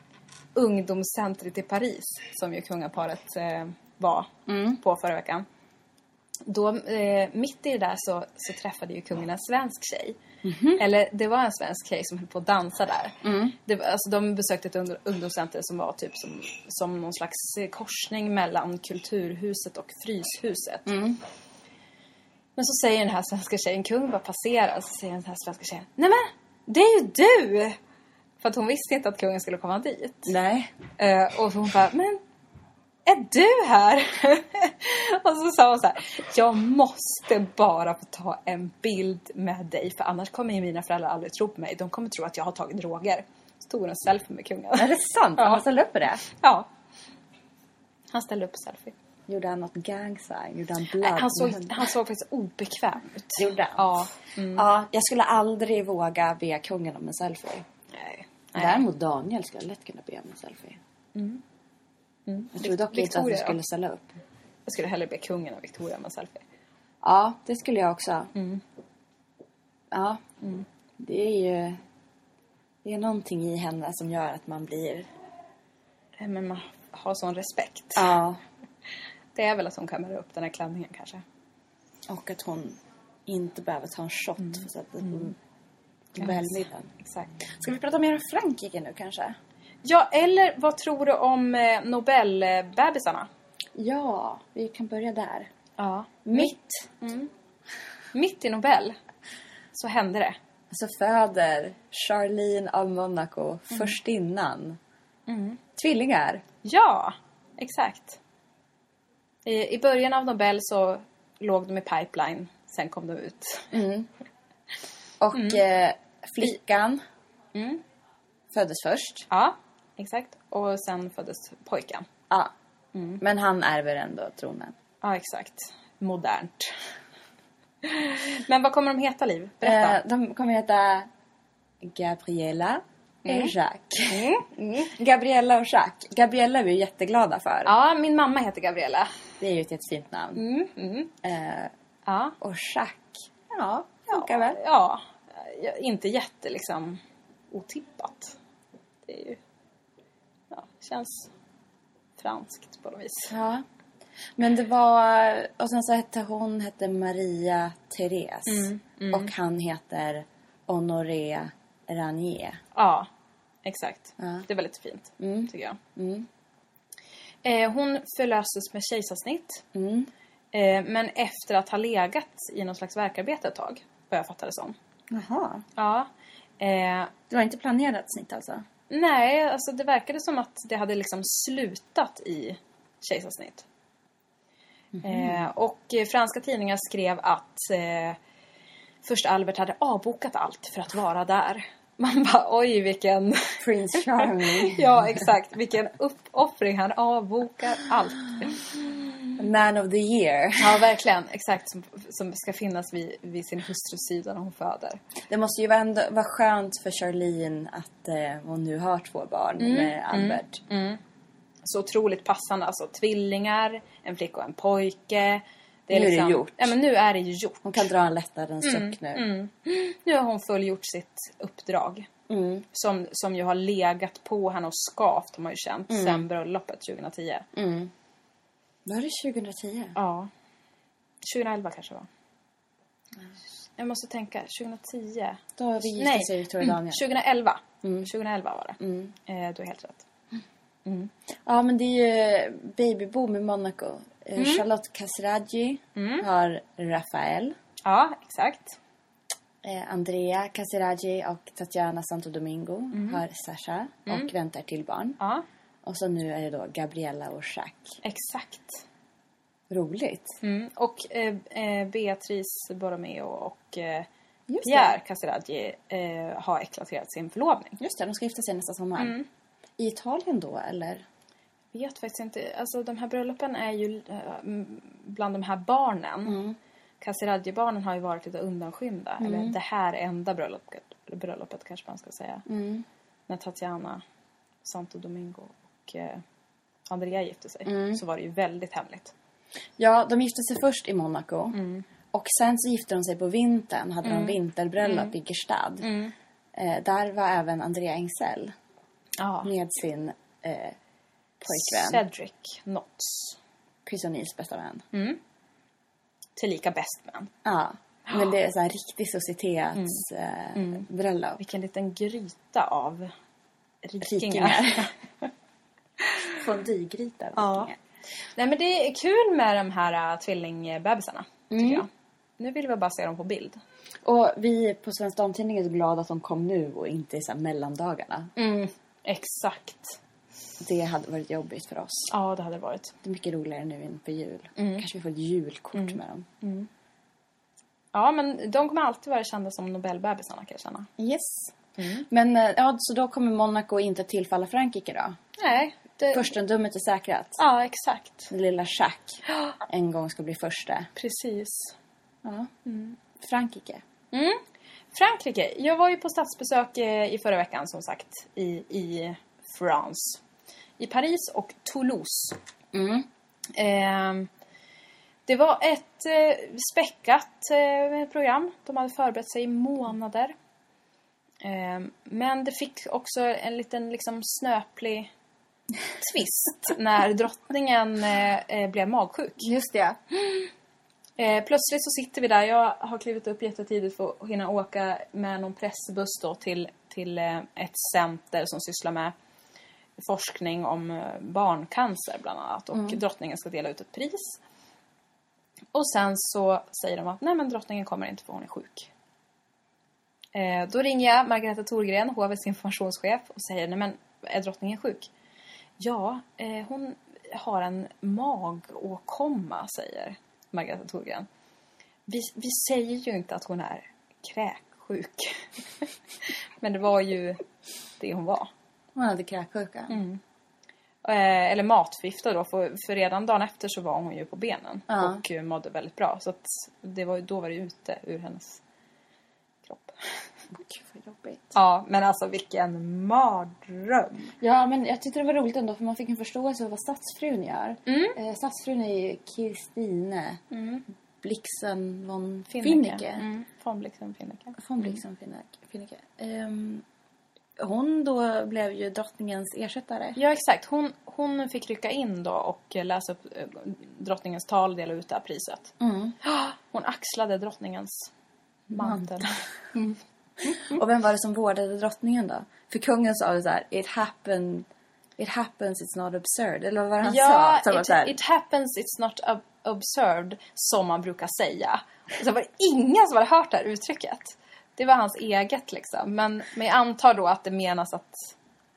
ungdomscentret i Paris som ju kungaparet eh, var på förra veckan. Då, eh, mitt i det där så, så träffade ju kungen en svensk tjej. Eller det var en svensk tjej som höll på att dansa där. Det var, alltså, de besökte ett ungdom- ungdomscenter som var typ som, som någon slags eh, korsning mellan Kulturhuset och Fryshuset. Men så säger den här svenska tjejen, kung bara passerar, så säger den här svenska tjejen, nej men det är ju du! För att hon visste inte att kungen skulle komma dit. Nej. Eh, och hon bara, men är du här? och så sa hon så här, jag måste bara få ta en bild med dig för annars kommer ju mina föräldrar aldrig tro på mig. De kommer tro att jag har tagit droger. Så tog hon en selfie med kungen. Är det sant? Ja. Han ställde upp på det? ja. Han ställde upp selfie. Gjorde han något gang sign? Gjorde han Mm. blood? Nej, Eh, Han såg, med hunden? han såg faktiskt obekväm ut. Gjorde han? Ja. Mm. ja. Jag skulle aldrig våga be kungen om en selfie. Nej. Mm. Däremot Daniel skulle jag lätt kunna be om en selfie. Jag tror dock inte att Victoria, du ja. skulle ställa upp. Jag skulle hellre be kungen och Victoria om en selfie. Ja, det skulle jag också. Ja. Det är ju... Det är någonting i henne som gör att man blir... Nej, Eh, Men man har sån respekt. Ja. Det är väl att hon kan bära upp den här klänningen kanske. Och att hon inte behöver ta en shot för så att det mm. välmiddagen. Exakt. Ska vi prata mer om Frankrike nu kanske? Ja, eller vad tror du om eh, Nobelbebisarna? Ja, vi kan börja där. Ja. Mitt Mitt i Nobel så hände det. alltså föder Charlene av Monaco förstinnan. Mm. Tvillingar. Ja, exakt. I, I början av Nobel så låg de i pipeline, sen kom de ut. Och eh, flickan Mm. föddes först. Ja, exakt. Och sen föddes pojken. Ja. Men han ärver ändå tronen. Ja, exakt. Modernt. Men vad kommer de heta, Liv? Berätta. Eh, de kommer heta Gabriella och Jacques. Mm. Gabriella och Jacques. Gabriella är vi ju jätteglada för. Ja, min mamma heter Gabriella. Det är ju ett jättefint namn. Eh, Ja. och Jacques. Ja, funkar väl. Ja, ja, inte jätte liksom otippat. Det är ju... Ja, känns franskt på något vis. Ja. Men det var... Och sen så hette hon hette Maria Therese. Och han heter Honoré Ranier. Ja, exakt. Ja. Mm. Det är väldigt fint, tycker jag. Eh, hon förlöses med kejsarsnitt. Mm. Eh, men efter att ha legat i någon slags värkarbete ett tag, vad jag fattade som. Jaha. Ja. Eh, Det var inte planerat snitt alltså? nej, alltså det verkade som att det hade liksom slutat i kejsarsnitt. Eh, och eh, franska tidningar skrev att eh, först Albert hade avbokat allt för att vara där. Man bara, oj vilken... Prince Charming. Ja, exakt. Vilken uppoffring. Han avbokar allt. Man of the year. Ja, verkligen. Exakt. Som, som ska finnas vid, vid sin hustrus sida när hon föder. Det måste ju vara, ändå, vara skönt för Charlene att eh, hon nu har två barn Mm, med Albert. Så otroligt passande. Alltså tvillingar, en flicka och en pojke. liksom- Nu är det gjort. Ja, men nu är det ju gjort. Hon kan dra en lättnadens Mm, suck nu. Nu har hon fullgjort sitt uppdrag. Mm. Som, som ju har legat på henne och skavt har man ju känt Mm. sen bröllopet 2010. Var det 2010? Ja. 2011 kanske det var. Jag måste tänka. 2010. Då har vi gift Nej, Mm, sig Victoria Daniel. Mm. 2011. 2011 var det. Eh, du har helt rätt. Ja, men det är ju babyboom i Monaco. Eh, Mm. Charlotte Casiraghi har Rafael. Ja, exakt. Eh, Andrea Casiraghi och Tatiana Santo Domingo har Sasha och väntar till barn. Mm. Ja, Och så nu är det då Gabriella och Jacques. exakt. Roligt. Mm. Och eh, eh, Beatrice Borromeo och eh, Just det. Pierre Casiraghi eh, har eklaterat sin förlovning. Just det, de ska gifta sig nästa sommar. Mm. I Italien då, eller? Jag vet faktiskt inte. Alltså de här bröllopen är ju eh, m- bland de här barnen. Casiraghi-barnen har ju varit lite undanskymda. Eller det här enda bröllopet, bröllopet kanske man ska säga. När Tatiana, Santo Domingo och eh, Andrea gifte sig. Så var det ju väldigt hemligt. Ja, de gifte sig först i Monaco. Och sen så gifte de sig på vintern. Hade de vinterbröllop i Gestad. Eh, där var även Andrea Engsell Ja. med sin eh, pojkvän. Cedric Knotts. Chris O'Neills bästa vän. Tillika best man. Ja. Men det är så här riktig societets eh, bröllop. Vilken liten gryta av Rikingar. rikingar. Fondygryta. Ja. vikingar. Nej men det är kul med de här äh, tvillingbebisarna, tycker jag. Nu vill vi bara se dem på bild. Och vi på Svensk Damtidning är så glada att de kom nu och inte i så här mellandagarna. Mm. Exakt. Det hade varit jobbigt för oss. Ja, det hade det varit. Det är mycket roligare nu inför jul. Kanske vi får ett julkort med dem. Ja, men de kommer alltid vara kända som Nobelbebisarna kan jag känna. Mm. Yes. Men eh, ja, så då kommer Monaco inte att tillfalla Frankrike då? Nej, det... Förstendummet är säkrat. Ja, exakt. Lilla Jacques en gång ska bli första. Precis. Ja. Frankrike. Mm. Frankrike. Jag var ju på statsbesök eh, i förra veckan som sagt i, i France. I Paris och Toulouse. Mm. Ehm, det var ett eh, späckat eh, program. De hade förberett sig i månader. Ehm, men det fick också en liten liksom snöplig twist när drottningen eh, eh, blev magsjuk. Just det. Eh, plötsligt så sitter vi där. Jag har klivit upp jättetidigt för att hinna åka med någon pressbuss då till, till eh, ett center som sysslar med forskning om eh, barncancer bland annat. Och drottningen ska dela ut ett pris. Och sen så säger de att nej men drottningen kommer inte för hon är sjuk. Eh, då ringer jag Margareta Thorgren, hovets informationschef och säger nej men är drottningen sjuk? Ja, eh, hon har en magåkomma säger Margareta Thorgren. Vi, vi säger ju inte att hon är kräksjuk. men det var ju det hon var. Hon hade kräksjuka. Mm. Eh, eller matförgiftad då, för, för redan dagen efter så var hon ju på benen Ja. och eh, mådde väldigt bra. Så att det var, ju- då var det ute ur hennes kropp. Gud vad jobbigt. Ja, men alltså vilken mardröm. Ja, men jag tyckte det var roligt ändå för man fick en förståelse av vad stadsfrun gör. Eh, stadsfrun är ju Kirstine Blixen von Mm. Finnecke. Mm. Mm. Från Blixen Finnecke. Von Blixen Finne- Finnecke. Ehm, hon då blev ju drottningens ersättare. Ja, exakt. Hon, hon fick rycka in då och eh, läsa upp eh, drottningens tal och dela ut det här priset. Ah, Hon axlade drottningens mantel. Och vem var det som vårdade drottningen då? För kungen sa ju så här, it happen, it happens, it's not absurd. Eller vad var det han Ja, sa? Som var it, så här, it happens, it's not ab- observed, som man brukar säga. Och så var det ingen som hade hört det här uttrycket. Det var hans eget liksom. Men, men jag antar då att det menas att...